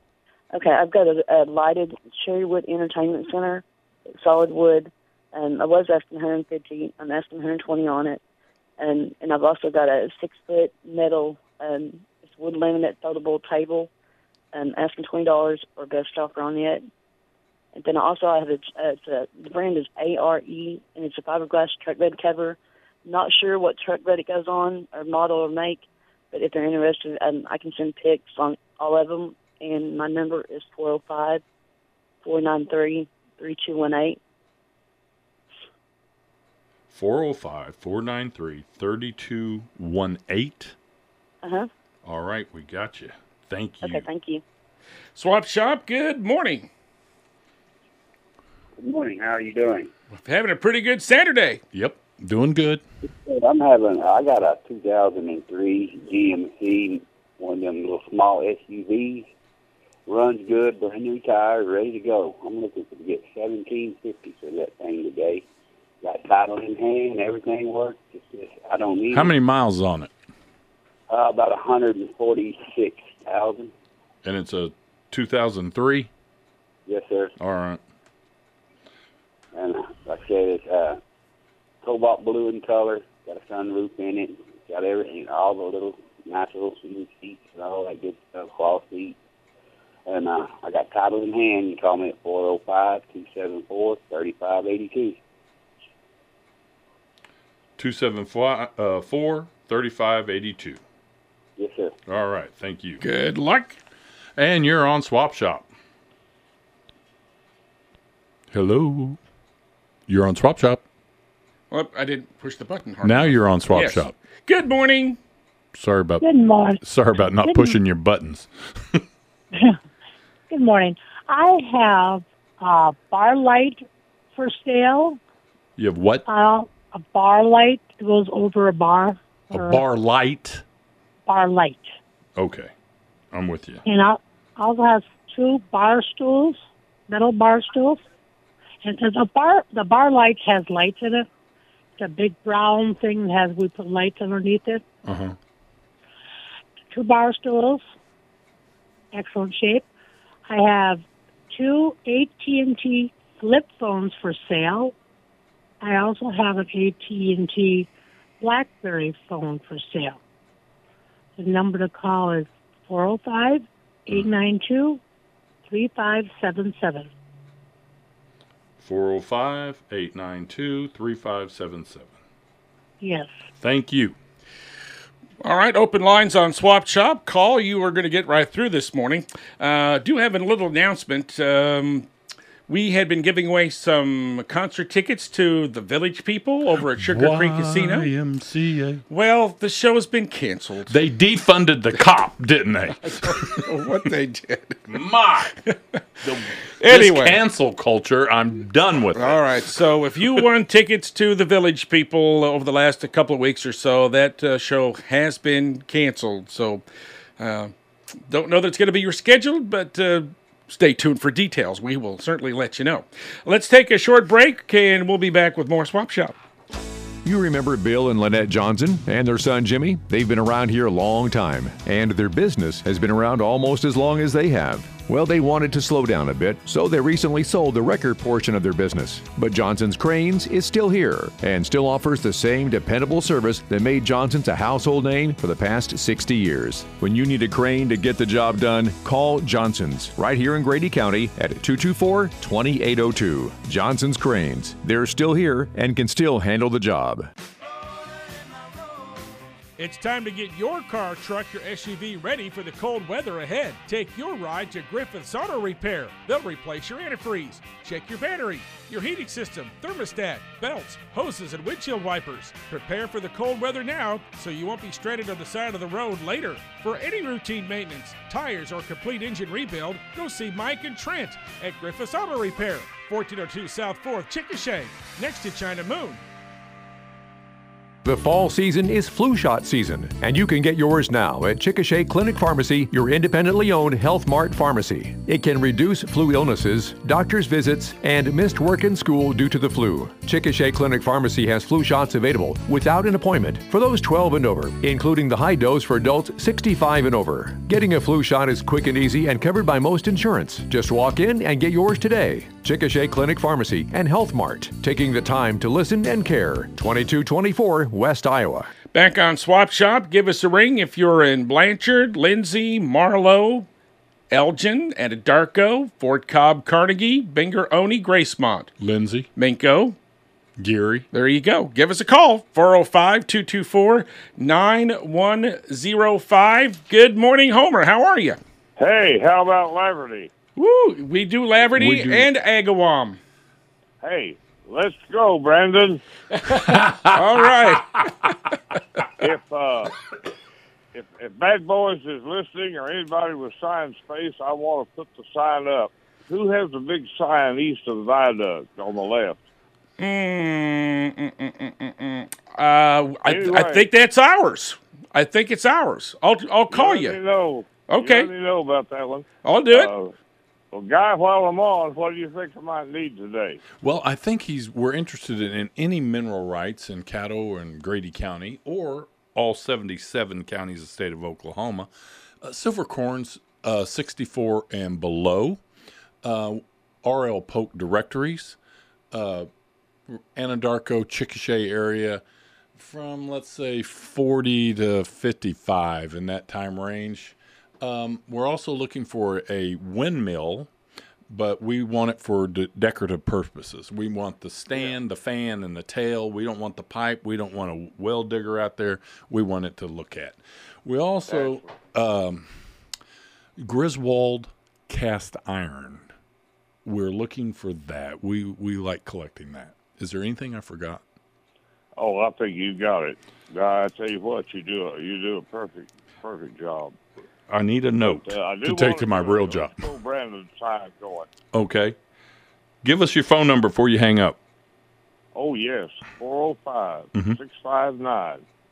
okay, I've got a, a lighted cherry wood entertainment center, It's solid wood. Um, I was asking 150. I'm asking 120 on it, and and I've also got a six foot metal um, it's wood laminate foldable table. Um, asking twenty dollars or best offer on it. And then also I have a, uh, it's a the brand is ARE and it's a fiberglass truck bed cover. Not sure what truck bed it goes on or model or make, but if they're interested, um, I can send pics on all of them. And my number is four zero five four nine three three two one eight. 405-493-3218. Uh huh. All right, we got you. Thank you. Okay, thank you. Swap Shop, good morning. Good morning. How are you doing? Having a pretty good Saturday. Yep. Doing good. I'm having. I got a 2003 GMC, one of them little small SUVs. Runs good, brand new tires, ready to go. I'm looking to get 1750 for that thing today. Got title in hand, everything works. It's just I don't need. How many It. miles on it? Uh, about 146,000. And it's a 2003. Yes, sir. All right. And uh, like I said, it's uh, cobalt blue in color. Got a sunroof in it. Got everything, all the little nice little sweet seats and all that good stuff, cloth seats. And uh, I got title in hand. You call me at four zero five two seven four thirty five eighty two. 274 3582. Yes, sir. All right. Thank you. Good luck. And you're on Swap Shop. Hello. You're on Swap Shop. Well, I didn't push the button hard. Now you're on Swap Yes. Shop. Good morning. Sorry about Good morning. Sorry about not Good- pushing your buttons. Good morning. I have a bar light for sale. You have what? Uh, a bar light that goes over a bar. A or bar light. bar light. Okay. I'm with you. And I also have two bar stools, metal bar stools. And the- the bar the bar light has lights in it. The big brown thing has we put lights underneath it. Uh huh. two bar stools, excellent shape. I have two AT&T flip phones for sale. I also have an AT&T BlackBerry phone for sale. The number to call is 405-892-3577. 405 892 3577. Yes. Thank you. All right, open lines on Swap Shop. Call. You are going to get right through this morning. Uh, do have a little announcement. Um, we had been giving away some concert tickets to the Village People over at Sugar Creek Casino. YMCA. Well, the show has been canceled. They defunded the cop, didn't they? what they did. My. Anyway. This cancel culture, I'm done with it. All right. So if you won tickets to the Village People over the last couple of weeks or so, that uh, show has been canceled. So uh, don't know that it's going to be rescheduled, but uh, stay tuned for details. We will certainly let you know. Let's take a short break, and we'll be back with more Swap Shop. You remember Bill and Lynette Johnson and their son Jimmy? They've been around here a long time, and their business has been around almost as long as they have. Well, they wanted to slow down a bit, so they recently sold the wrecker portion of their business. But Johnson's Cranes is still here and still offers the same dependable service that made Johnson's a household name for the past 60 years. When you need a crane to get the job done, call Johnson's right here in Grady County at 224 2802. Johnson's Cranes. They're still here and can still handle the job. It's time to get your car, truck, or SUV ready for the cold weather ahead. Take your ride to Griffith's Auto Repair. They'll replace your antifreeze, check your battery, your heating system, thermostat, belts, hoses, and windshield wipers. Prepare for the cold weather now so you won't be stranded on the side of the road later. For any routine maintenance, tires, or complete engine rebuild, go see Mike and Trent at Griffith's Auto Repair, 1402 South 4th, Chickasha, next to China Moon. The fall season is flu shot season, and you can get yours now at Chickasha Clinic Pharmacy, your independently owned Health Mart pharmacy. It can reduce flu illnesses, doctor's visits, and missed work and school due to the flu. Chickasha Clinic Pharmacy has flu shots available without an appointment for those 12 and over, including the high dose for adults 65 and over. Getting a flu shot is quick and easy and covered by most insurance. Just walk in and get yours today. Chickasha Clinic Pharmacy and Health Mart, taking the time to listen and care. 2224 West Iowa. Back on Swap Shop, give us a ring if you're in Blanchard, Lindsay, Marlowe, Elgin, Anadarko, Fort Cobb, Carnegie, Binger, Oni, Gracemont. Lindsay. Minko. Geary. There you go. Give us a call, 405 224 9105. Good morning, Homer. How are you? Hey, how about Laverty? Woo! We do Laverty We do. and Agawam. Hey, let's go, Brandon. All right. if uh, if if Bad Boys is listening or anybody with sign space, I want to put the sign up. Who has the big sign east of the viaduct on the left? Mm, mm, mm, mm, mm, mm. Uh, I, I Anyway. think that's ours. I think it's ours. I'll, I'll call Let me you. know. Okay. Let me know about that one. Uh, I'll do it. Well, Guy, while I'm on, what do you think I might need today? Well, I think he's we're interested in, in any mineral rights in Caddo and Grady County or all 77 counties of the state of Oklahoma. Uh, silver corns uh, 64 and below. Uh, RL Polk directories. Uh, Anadarko, Chickasha area from let's say 40 to 55 in that time range. Um, we're also looking for a windmill, but we want it for de- decorative purposes. We want the stand, the fan, and the tail. We don't want the pipe. We don't want a well digger out there. We want it to look at. We also um, Griswold cast iron. We're looking for that. We we like collecting that. Is there anything I forgot? Oh, I think you got it. Guy, I tell you what, you do a, you do a perfect perfect job. I need a note Uh, I do to take wanna to my go- real let's job. Go Brandon's sign going. Okay. Give us your phone number before you hang up. Oh yes, 405 Mhm. 659